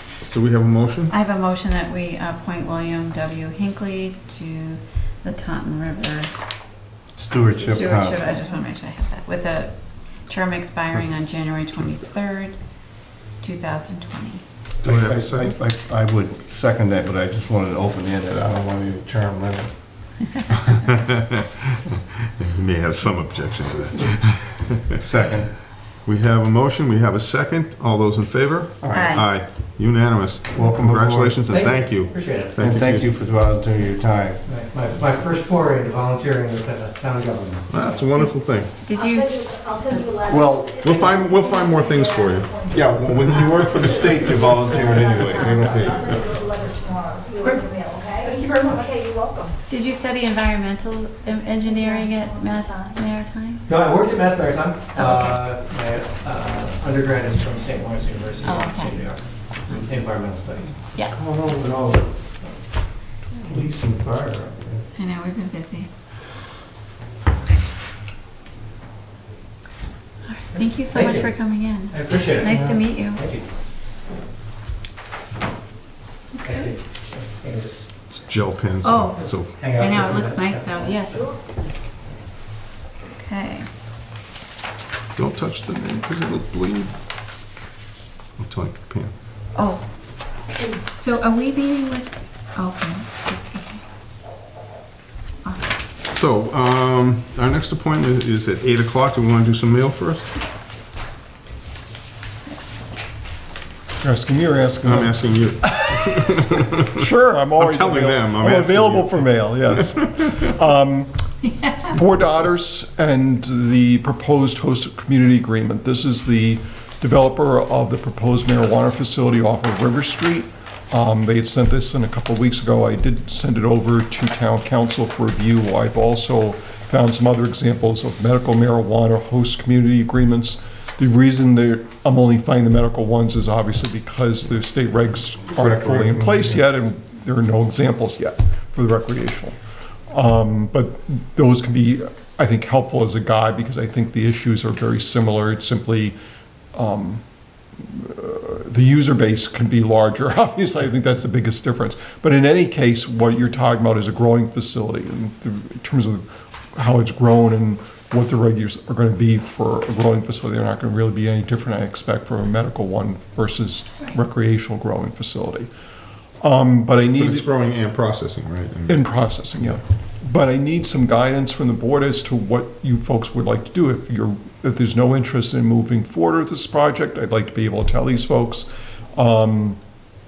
So we have a motion? I have a motion that we appoint William W. Hinckley to the Taunton River Stewardship Stewardship. I Council. just want to make sure I have that, with a term expiring on January twenty-third, two thousand twenty. I, I- I- I would second that, but I just wanted to open it, I don't want any term limit. You may have some objection to that. Second. We have a motion, we have a second. All those in favor? All right. Aye. Unanimous. Welcome aboard. Congratulations and thank you. Appreciate it. And thank you for volunteering your time. My, my first foray into volunteering with the town government. That's a wonderful thing. Did I'll you, send you- I'll send you a letter. Well- We'll find, we'll find more things for you. Yeah, well, when you work for the state, you volunteer anyway. They don't I'll pay. send you a letter tomorrow, you will email, okay? Thank you very much. Okay, you're welcome. did you study environmental em- engineering at Mass Maritime? No, I worked at Mass Maritime. Oh, okay. Uh, My uh, undergrad is from St. Lawrence University, Oh, in okay. St. New York, in uh, environmental studies. How long would all the police and fire? I know, we've been busy. All right, Thank you so Thank much you. for coming in. I appreciate it. Nice to meet you. Thank you. Thank you. So, I can just It's gel pens. Oh. So hang out I for know, it a few looks nice minutes. though, yes. Okay. don't touch the name because it'll bleed. I'm telling you, Pam. Oh, so are we meeting with, okay. okay. Awesome. So, um, our next appointment is at 8 o'clock. Do we want to do some mail first? Asking you or asking I'm asking you. Sure, I'm always. telling avail- them, I'm I'm asking you. available for mail, yes. Um, Four Daughters and the proposed host community agreement. This is the developer of the proposed marijuana facility off of River Street. Um, They had sent this in a couple of weeks ago. I did send it over to town council for review. I've also found some other examples of medical marijuana host community agreements. The reason that I'm only finding the medical ones is obviously because the state regs aren't fully in place yet, and there are no examples yet for the recreational. Um, But those can be, I think, helpful as a guide, because I think the issues are very similar. It's simply, um, uh, the user base can be larger, obviously, I think that's the biggest difference. But in any case, what you're talking about is a growing facility, in th- in terms of how it's grown and what the regulars are gonna be for a growing facility. They're not gonna really be any different, I expect, from a medical one versus recreational growing facility. Um, But I But need. it's growing and processing, right? I mean, In processing, yeah. But I need some guidance from the board as to what you folks would like to do. If you're, if there's no interest in moving forward with this project, I'd like to be able to tell these folks. Um,